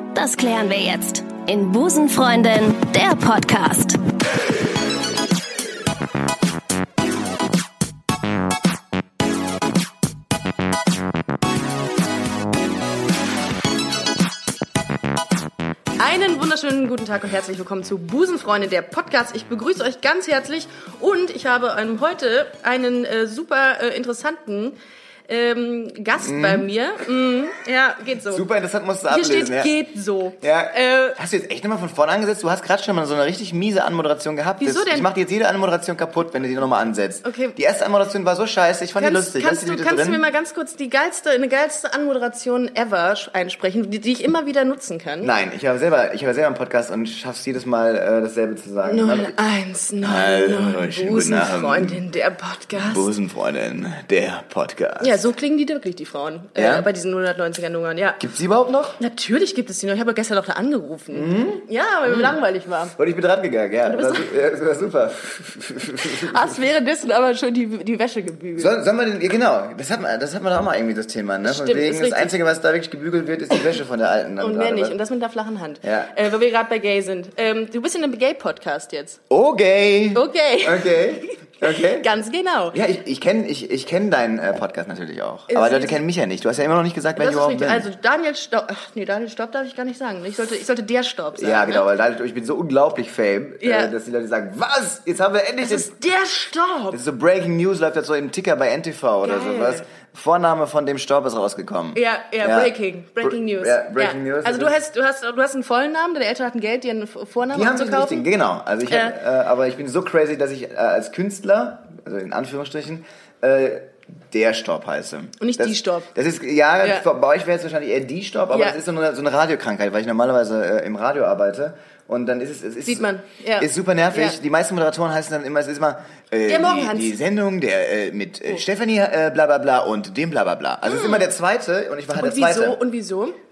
Das klären wir jetzt in Busenfreundin, der Podcast. Einen wunderschönen guten Tag und herzlich willkommen zu Busenfreunde, der Podcast. Ich begrüße euch ganz herzlich und ich habe ähm, heute einen äh, super äh, interessanten ähm, Gast bei mir. Mm, ja, geht so. Mhm. Super interessant musst du Hier ablesen, steht, ja. geht so. Ja. Äh, Hast du jetzt echt nochmal von vorne angesetzt? Du hast gerade schon mal so eine richtig miese Anmoderation gehabt. Wieso Das- denn? Ich mache jetzt jede Anmoderation kaputt, wenn du die nochmal ansetzt. Okay. Die erste Anmoderation war so scheiße, ich fand die kannst lustig. kannst, Lass die du, bitte kannst du drin. mir mal ganz kurz die geilste, eine geilste Anmoderation ever sch- einsprechen, die, die ich immer wieder nutzen kann? Nein, ich habe selber, ich habe selber einen Podcast und schaff's jedes Mal äh, dasselbe zu sagen. Null, eins, null, Hallo, null, Also, schönen guten Abend. Busenfreundin, der Podcast. Busenfreundin, der Podcast. ja, so klingen die wirklich, die Frauen. Ja? Äh, bei diesen 190er Nummern, ja. Gibt's die überhaupt noch? Natürlich gibt es die noch. Ich habe gestern noch da Hm? angerufen. Ja, weil mir langweilig war. Und ich bin dran gegangen, ja. bist Das war, ja, das war super. Hast währenddessen aber schon die, die Wäsche gebügelt. Sollen, sollen wir den, ja, genau, das hat man, das hat man da auch mal irgendwie das Thema, ne? Von Stimmt, wegen, ist das richtig. Einzige, was da wirklich gebügelt wird, ist die Wäsche von der Alten. dann und mehr gerade, ne? nicht. was- Und das mit der flachen Hand. Ja. Äh, weil wir gerade bei Gay sind. Ähm, du bist in einem Gay-Podcast jetzt. Okay. Okay. Okay. Okay. Ganz genau. Ja, ich, ich kenne ich, ich kenn deinen äh, Podcast natürlich auch. Aber Ist- die Leute kennen mich ja nicht. Du hast ja immer noch nicht gesagt, wer Das ich ist überhaupt richtig. bin. Also Daniel Stopp. Ach nee, Daniel Stopp darf ich gar nicht sagen. Ich sollte, ich sollte der Stopp sagen. ja, genau, Ne? weil dadurch, ich bin so unglaublich fame, Ja. äh, dass die Leute sagen, was? Jetzt haben wir endlich Das den ist der Stopp. Das ist so Breaking News läuft jetzt so im Ticker bei NTV oder Geil. sowas. Vorname von dem Staub ist rausgekommen. Ja, ja, Breaking, Breaking Br- News. Ja, Breaking Ja. News. Also du hast, du hast, du hast einen vollen Namen. Deine Eltern hatten Geld, dir einen V- Vornamen die haben zu sich nicht kaufen. den, genau. Also ich Ja. hab, äh, aber ich bin so crazy, dass ich äh, als Künstler, also in Anführungsstrichen, äh, der Staub heiße. Und nicht das, die Staub. Das ist ja, Ja. bei euch wäre es wahrscheinlich eher die Staub, aber Ja. das ist so eine, so eine Radiokrankheit, weil ich normalerweise äh, im Radio arbeite. Und dann ist es, es ist, Sieht man, ja. ist super nervig. Ja. Die meisten Moderatoren heißen dann immer, es ist immer äh, Der Oh. Morgenhans. die, die Sendung der äh, mit äh, Stephanie äh, bla bla bla und dem bla bla bla. Also es ist immer der zweite und ich war halt Ah. Und der zweite. wieso? Und wieso?